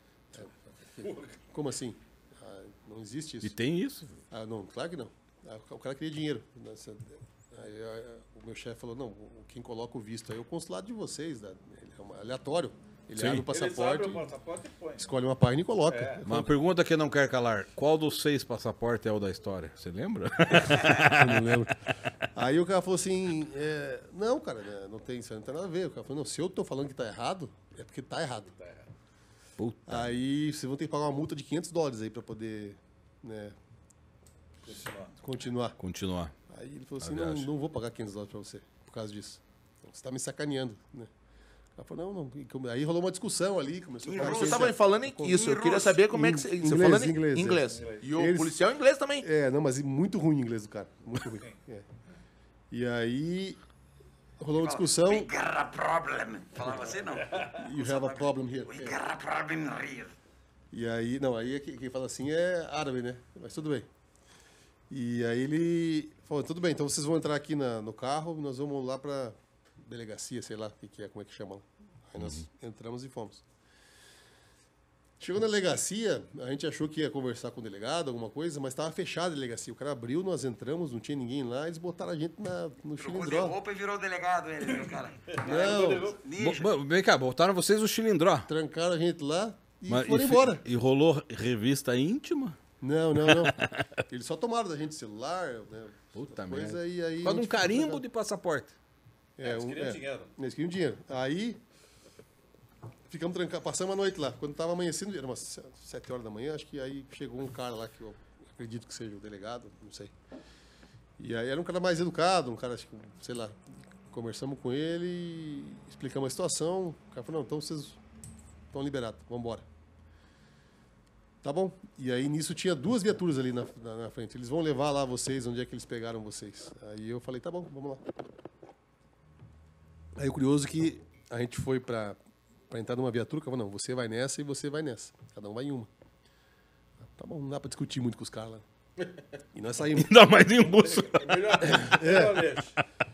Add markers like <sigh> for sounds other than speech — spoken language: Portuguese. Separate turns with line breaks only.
Aí eu falei, Como assim? "Ah, não existe isso.
E tem isso.
Ah, não, claro que não. Ah, O cara queria dinheiro. Nossa, aí, ah, o meu chefe falou, não, o- quem coloca o visto aí é o consulado de vocês. né? Ele é um aleatório. Ele
Sim.
abre o passaporte,
passaporte e põe.
escolhe uma página e coloca.
Uma pergunta que eu não quero calar. Qual dos seis passaportes é o da história? Você lembra?
<laughs>
<laughs>
Eu não lembro. Aí o cara falou assim, é, não, cara, né, não tem isso, aí não tem nada a ver. O cara falou, não, se eu tô falando que tá errado, é porque tá errado.
Puta.
Aí vocês vão ter que pagar uma multa de 500 dólares aí pra poder, né, continuar.
Continuar.
Aí ele falou assim, não,
viagem.
não vou pagar 500 dólares pra você, por causa disso. Você está me sacaneando, né? Ela falou, não, não. E come- Aí rolou uma discussão ali, começou a falar...
Vocês estavam falando em isso, eu queria saber como é que você.
Inglês,
você falando em
inglês,
inglês.
é.
E o
Eles-
policial inglês também.
É, não, mas muito ruim o inglês do cara, muito ruim. é. E aí rolou uma discussão,
We got a problem. Falava assim, não.
you have a problem here.
We
É.
got a problem here.
E aí, não, aí é que- quem fala assim é árabe, né? Mas tudo bem. E aí ele falou, tudo bem, então vocês vão entrar aqui na- no carro, nós vamos lá pra delegacia, sei lá, o que, que é, como é que chama lá. Aí nós
Uhum.
entramos e fomos. Chegou na delegacia, a gente achou que ia conversar com o delegado, alguma coisa, mas estava fechada a delegacia. O cara abriu, nós entramos, não tinha ninguém lá, eles botaram a gente na,
Trocou
no
de
xilindró.
roupa e virou delegado ele, meu cara.
Não,
Ninja.
Bo- bo- Vem cá, botaram vocês o cilindró.
trancaram a gente lá e
Mas-
foram
e fi-
embora.
E rolou revista íntima?
Não, não, não. Eles só tomaram da gente celular, né?
Puta
outra
merda.
coisa, e aí.
Faz
a
um
gente ficou
carimbo
pra-
de
<laughs>
passaporte.
É, eles queriam dinheiro. Eles queriam dinheiro. Aí. Ficamos trancados, passamos a noite lá. Quando estava amanhecendo, era umas se- sete horas da manhã, acho que aí chegou um cara lá que eu acredito que seja o delegado, não sei. E aí era um cara mais educado, um cara, acho que, sei lá. Conversamos com ele, explicamos a situação. O cara falou: não, então vocês estão liberados, vamos embora. Tá bom. E aí nisso tinha duas viaturas ali na, na, na frente. Eles vão levar lá vocês, onde é que eles pegaram vocês. Aí eu falei, tá bom, vamos lá. Aí o curioso é que a gente foi pra, pra entrar numa viatura, que falou, não, você vai nessa e você vai nessa. Cada um vai em uma. Tá bom, não dá pra discutir muito com os caras lá. E nós saímos.
Dá mais um buço.
É
<laughs> É.